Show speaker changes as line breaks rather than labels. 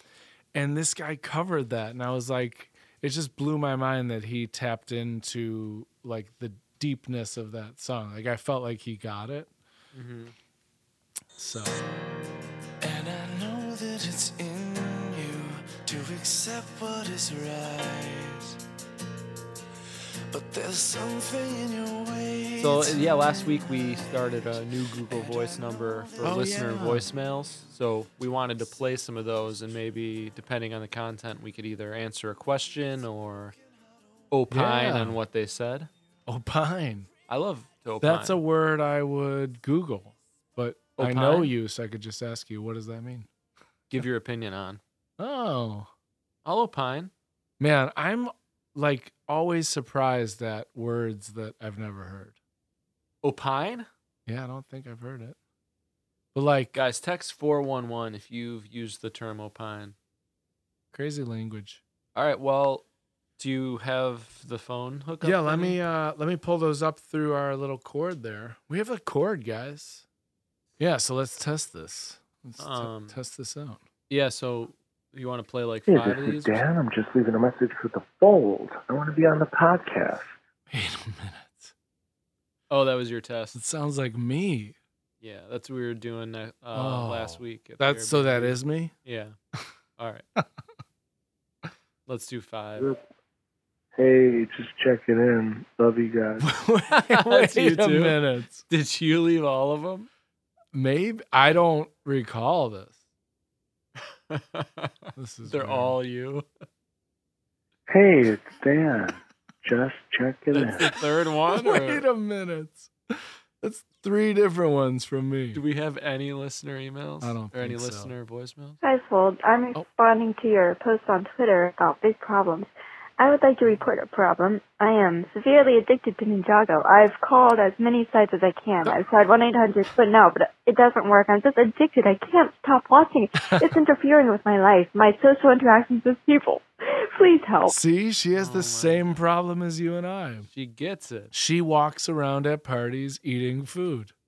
And this guy covered that. And I was like, it just blew my mind that he tapped into like the deepness of that song. Like I felt like he got it.
Mm-hmm.
So
And I know that it's in you to accept what is right. But there's something in your way.
so uh, yeah, last week we started a new Google Voice number for
Oh,
listener
yeah.
voicemails. So we wanted to play some of those, and maybe depending on the content, we could either answer a question or opine
Yeah.
on what they said.
opine.
I love to opine.
Oh, That's a word I would Google, but I know
Opine?
you, so I could just ask you, what does that mean?
give your opinion on.
Oh,
I'll opine.
man, I'm like always surprised at words that I've never heard.
Opine?
Yeah, I don't think I've heard it. But like uh,
Guys, text 411 if you've used the term opine.
crazy language.
All right, well, do you have the phone hookup?
Yeah, let
thing?
me uh let me pull those up through our little cord there. We have a cord, guys. Yeah, so let's test this. Let's te-
Um,
test this out.
Yeah, so you want to play like
Hey,
five of
this is
these? or
Dan. I'm just leaving a message for the Fold. I want to be on the podcast.
Wait a minute.
Oh, that was your test.
It sounds like me.
Yeah, that's what we were doing uh,
Oh,
last week. at
That's so that
Airbnb.
is me.
Yeah. All right. Let's do five.
Hey, just checking in. Love you guys.
wait
That's you
a
too.
minute.
Did you leave all of them?
Maybe I don't recall this. This is
They're
weird.
all you.
Hey, it's Dan. Just checking in.
That's the third one. or-
Wait a minute. That's three different ones from me.
Do we have any listener emails?
I don't
Or any
think so.
listener voicemails?
Hi, Fold. I'm
Oh.
responding to your post on Twitter about big problems. I would like to report a problem. I am severely addicted to Ninjago. I've called as many sites as I can. I've tried 1 800, but no, but it doesn't work. I'm just addicted. I can't stop watching it. It's interfering with my life, my social interactions with people. Please help.
See, she has
Oh
the
my
same problem as you and I.
She gets it.
She walks around at parties eating food.